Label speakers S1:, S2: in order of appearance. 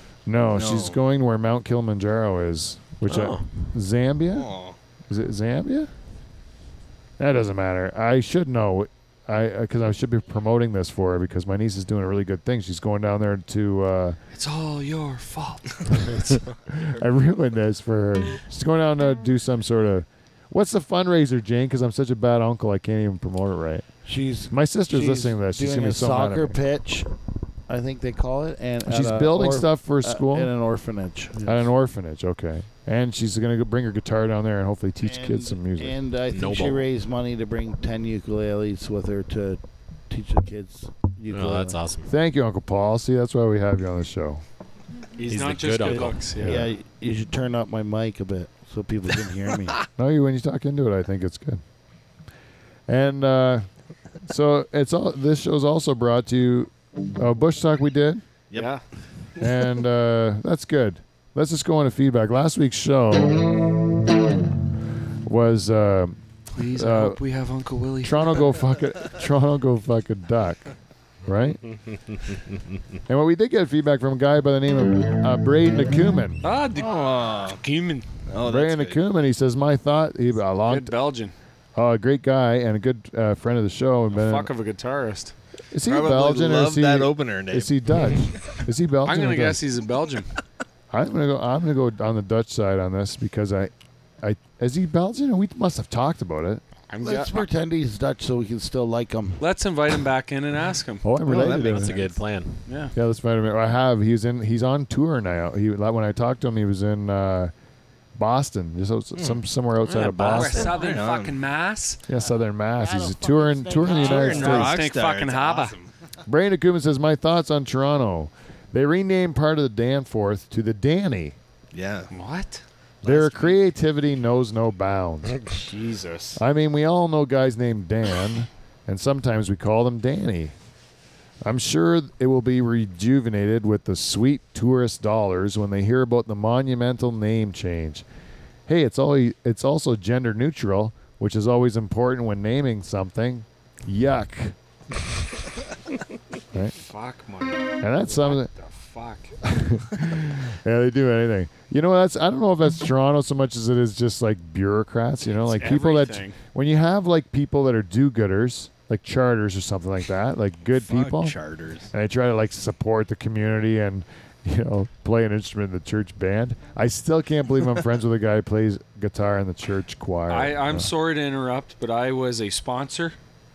S1: no, She's
S2: No.
S1: going where Mount Kilimanjaro is, which
S3: Oh.
S1: I, Zambia
S2: Oh.
S1: is it Zambia? That doesn't matter. I should know. I because I should be promoting this for her because my niece is doing a really good thing. She's going down there to. Uh,
S4: It's all your fault.
S1: I ruined this for her. She's going down to do some sort of. What's the fundraiser, Jane? Because I'm such a bad uncle, I can't even promote it right.
S5: She's
S1: My sister's
S5: she's
S1: listening to this. She's
S5: doing
S1: gonna
S5: a
S1: be so mad at
S5: soccer
S1: me.
S5: pitch, I think they call it, and at
S1: She's
S5: a
S1: building
S5: or-
S1: stuff for
S5: uh,
S1: school
S5: in an orphanage.
S1: at an orphanage. Okay, and she's gonna go bring her guitar down there and hopefully teach
S5: And-
S1: kids some music.
S5: And I think she
S3: Noble.
S5: raised money to bring ten ukuleles with her to teach the kids ukulele.
S3: Oh, that's awesome.
S1: Thank you, Uncle Paul. See, that's why we have you on the show.
S4: He's,
S3: He's
S4: not
S3: the
S4: just
S3: good
S4: good
S3: uncle.
S4: looks.
S5: Yeah, y- you should turn up my mic a bit so people can hear me.
S1: No, you when you talk into it, I think it's good. And uh, so it's all. This show's also brought to you. Uh, Bush talk we did,
S2: Yeah.
S1: and uh, that's good. Let's just go into feedback. Last week's show was uh,
S4: Please,
S1: Uh,
S4: I hope we have Uncle Willie.
S1: Toronto go fuck it. Toronto go fuck a duck, right? and what we did get feedback from a guy by the name of uh, Braden Akuman.
S4: ah, the
S2: Oh,
S4: cumin.
S2: oh that's
S1: Braden
S2: good.
S1: Akuman. He says my thought. He a long,
S4: Good Belgian.
S1: uh, great guy and a good uh, friend of the show. And been
S4: Fuck of a guitarist.
S1: Is he
S2: Probably
S1: Belgian or is
S2: love
S1: he,
S2: that opener, Dave.
S1: is he Dutch? is he Belgian?
S4: I'm
S1: or
S4: gonna
S1: Dutch?
S4: guess he's a Belgian.
S1: I'm gonna go. I'm gonna go on the Dutch side on this because I, I is he Belgian? We must have talked about it.
S4: I'm guess.
S5: Let's pretend he's Dutch so we can still like him.
S4: Let's invite him back in and ask him.
S1: Oh, I'm related. to him.
S3: That's a good plan.
S4: Yeah.
S1: yeah, that's right. I have. He's in. He's on tour now. He like, when I talked to him, he was in uh, Boston, just outs some somewhere outside
S3: Yeah,
S1: of Boston.
S3: Boston.
S4: Southern fucking Mass.
S1: Yeah, Southern Mass.
S5: That'll
S1: He's
S5: fucking
S1: touring
S5: stay
S1: touring the
S5: hot.
S1: United
S2: You're
S1: States.
S2: a rock
S4: Snake
S2: star.
S4: fucking
S2: It's
S4: haba.
S2: awesome.
S1: Brandon Cooman says, "My thoughts on Toronto. They renamed part of the Danforth to the Danny.
S2: Yeah.
S4: What?
S1: Their creativity knows no bounds."
S4: Jesus.
S1: I mean, we all know guys named Dan, and sometimes we call them Danny. I'm sure it will be rejuvenated with the sweet tourist dollars when they hear about the monumental name change. Hey, it's all it's also gender neutral, which is always important when naming something. Yuck.
S4: Fuck, man.
S1: And that's something
S4: The fuck.
S1: Yeah, they do anything. You know, that's I don't know if that's Toronto so much as it is just like bureaucrats. You know, like people that
S4: everything.
S1: when you have like people that are do-gooders, like charters or something like that, like good
S2: Fuck
S1: people,
S2: charters.
S1: and they try to like support the community and you know play an instrument in the church band. I still can't believe I'm friends with a guy who plays guitar in the church choir.
S4: I, I'm
S1: Uh,
S4: sorry to interrupt, but I was a sponsor